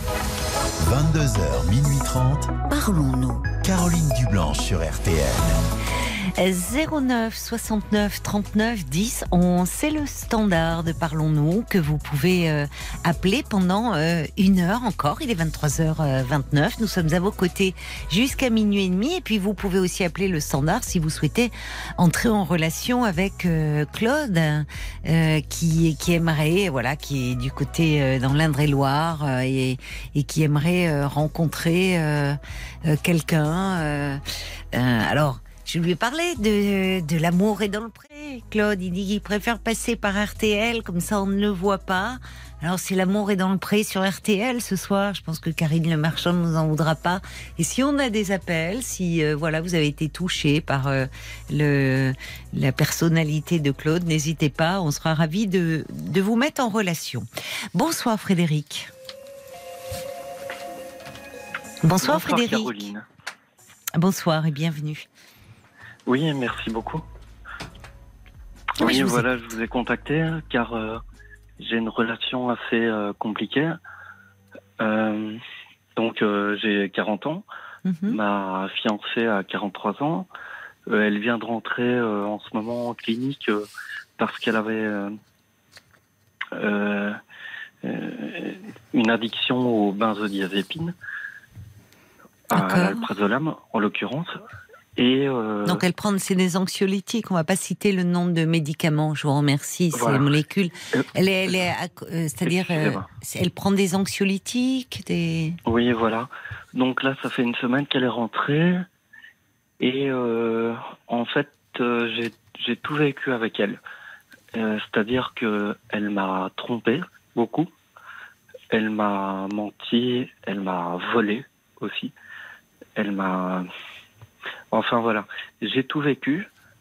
22h, minuit 30, Parlons-nous. Caroline Dublanche sur RTL. 09 69 39 10 11, c'est le standard de Parlons-nous que vous pouvez euh, appeler pendant euh, une heure encore. Il est 23h29. Nous sommes à vos côtés jusqu'à minuit et demi. Et puis vous pouvez aussi appeler le standard si vous souhaitez entrer en relation avec euh, Claude, euh, qui, qui aimerait, voilà, qui est du côté euh, dans l'Indre-et-Loire euh, et, et qui aimerait euh, rencontrer euh, euh, quelqu'un. euh, euh, alors. Je lui ai parlé de, de l'amour et dans le pré. Claude, il dit qu'il préfère passer par RTL, comme ça on ne le voit pas. Alors c'est l'amour est dans le pré sur RTL ce soir. Je pense que Karine Le Marchand ne nous en voudra pas. Et si on a des appels, si euh, voilà vous avez été touché par euh, le la personnalité de Claude, n'hésitez pas. On sera ravis de de vous mettre en relation. Bonsoir Frédéric. Bonsoir, Frédéric. Caroline. Bonsoir et bienvenue. Oui, merci beaucoup. Oui, Oui, je vous voilà, je vous ai contacté hein, car euh, j'ai une relation assez euh, compliquée. Euh, donc, euh, j'ai 40 ans. Mhm. Ma fiancée a 43 ans. Elle vient de rentrer euh, en ce moment en clinique euh, parce qu'elle avait une addiction aux benzodiazépines, à l'alprazolam en l'occurrence. Et euh, Donc elle prend c'est des anxiolytiques. On va pas citer le nom de médicaments. Je vous remercie. C'est Voilà. les molécules. Euh, Elle est, elle est, euh, c'est-à-dire, euh, elle prend des anxiolytiques, des. Oui, voilà. Donc là, ça fait une semaine qu'elle est rentrée. Et euh, en fait, j'ai- j'ai tout vécu avec elle. Euh, C'est-à-dire que elle m'a trompé beaucoup. Elle m'a menti. Elle m'a volé aussi. Elle m'a... Enfin voilà, j'ai tout vécu.